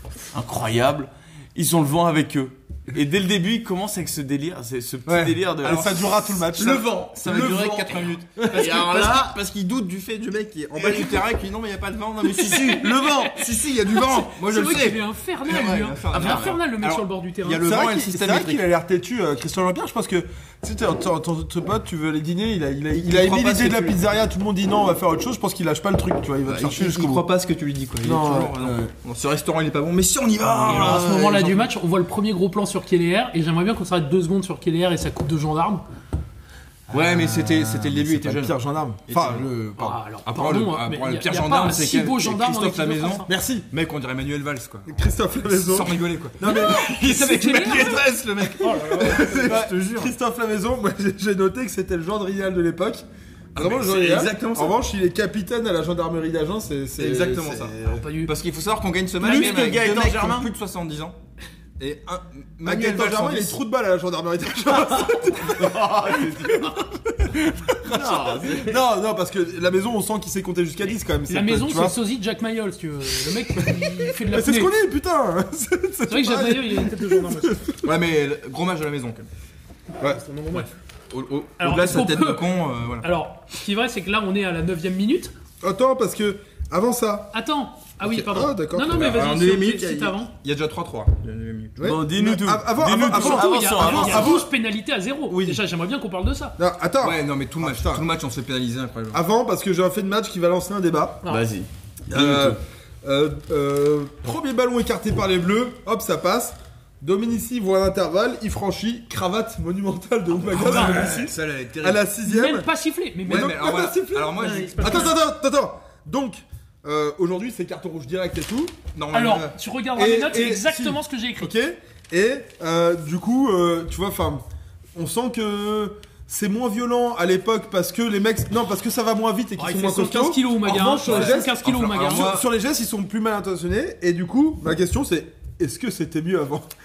incroyable, ils ont le vent avec eux. Et dès le début, il commence avec ce délire, c'est ce petit Ouais. délire de. Alors, ça durera tout le match, Le ça. vent, Ça va le durer vent. 80 minutes. Et Parce que- alors parce là, que- parce qu'il doute du fait du mec qui est en bas du terrain et qui dit non mais il y a pas de vent, non mais si si, le vent, si si, il y a du vent. Moi je C'est le vrai sais. qu'il est infernal, Ouais, lui. il est hein. infernal. Il est infernal, le mec Alors, sur le bord du terrain. il y a le C'est vent vrai et le qu'il- système C'est vrai métrique. qu'il a l'air têtu, euh, Christian Jean-Pierre. Je pense que tu sais, t'as- ton, ton- ton pote, tu veux aller dîner, il a, il a, il a Il croit aimé pas ce l'idée de que la tu lui- pizzeria. Tout le monde dit non, on va faire autre chose. Je pense qu'il lâche pas le truc, tu vois. Il va te Bah, chercher il- jusqu'au il bout. croit pas à ce que tu lui dis quoi. Il est Non, toujours, ouais, euh, non, Ce restaurant il est pas bon, mais si on y va. Et alors, à ce moment-là Ils du ont- match, on voit le premier gros plan sur Keller et j'aimerais bien qu'on s'arrête deux secondes sur Keller et sa coupe de gendarme. Ouais, mais c'était c'était le début, il était jeune. Pierre gendarme. Il Enfin, était- le. pardon. Ah, alors, Après, pardon, le, hein, après, mais le y a- pire y a pas gendarme, un c'est si quel- beau c'est gendarme en Christophe équipe de Lamaison. France. hein. Merci. Mec, on dirait Manuel Valls, quoi. Christophe Lamaison. Sans rigoler, quoi. Non, mais Il savait que Keller, Manuel Valls, le mec. je te jure. Christophe Lamaison, moi j'ai- j'ai noté que c'était le genre de Rial de l'époque. Vraiment mais le genre de c'est Rial. exactement ça. En revanche, il est capitaine à la gendarmerie d'Agen. C'est c'est- exactement c'est- ça. Pas du- Parce qu'il faut savoir qu'on gagne ce match Plus même que avec Gaëtan deux mecs qui Germain. ont plus de 70 ans. Et un, Manuel Manuel Valls, Benjamin, en il est dix. trou de balle à la gendarmerie d'Agen. non, non, parce que la maison, on sent qu'il sait compter jusqu'à 10 quand même. La cette- maison, tu c'est vois. le sosie de Jack Mayol, si tu veux. Le mec, il fait de la Mais c'est ce qu'on Ah, apnée. est, Eh, putain C'est C'est vrai que Jack Mayol, il a une tête de gendarme. aussi. Ouais, mais le- gros match à la maison, quand même. Bon, bref. Au, au, Alors, Ah, au-delà de est-ce sa qu'on tête peut- de con, euh, voilà. Alors, ce qui est vrai, c'est que là, on est à la 9 minute. Attends, parce que avant ça, Attends Ah oui, Ok. pardon. Ah, d'accord. Non, non, mais Alors, vas-y, en c'est- deux minutes, c'est il c'est y a- avant. Il y a déjà 3-3. Il y a deux minutes. ouais. Bon, dis-nous Mais tout. av- Avant, Dis-nous tout. avant, avant- Ah, Surtout, il y a- avançons, avant, il y a avançons. 12 pénalités à 0. Oui. Déjà, j'aimerais bien qu'on parle de ça. Non, attends. Ouais, non, mais tout le match, putain. tout le match, on se fait pénaliser après. Avant, parce que j'ai un fait de match qui va lancer un débat. Vas-y. Euh, euh, euh, premier ballon écarté par les bleus, hop ça passe. Dominici voit l'intervalle, il franchit, cravate monumentale de Oumaga Ah, Dominici, Ça, là, elle est terrible. à la sixième. Même pas sifflé. Mais Ouais, même. mais alors, même voilà. pas sifflé. Alors, moi, Ouais, j'ai- il se passe Attends, attends, attends, attends. Donc, euh, aujourd'hui c'est carton rouge direct et tout. normalement. Alors, tu regarderas Et- mes notes, c'est et- exactement si. ce que j'ai écrit. Ok Et euh, du coup, euh, tu vois, enfin, on sent que c'est moins violent à l'époque parce que les mecs. Non, parce que ça va moins vite et qu'ils Ah, sont il fait moins 115 costauds. kilos, Oumaga. En hein. revanche, sur les gestes, 115 kilos, alors, Oumaga. alors, sur- moi- sur les gestes, ils sont plus mal intentionnés. Et du coup, ma question c'est est-ce que c'était mieux avant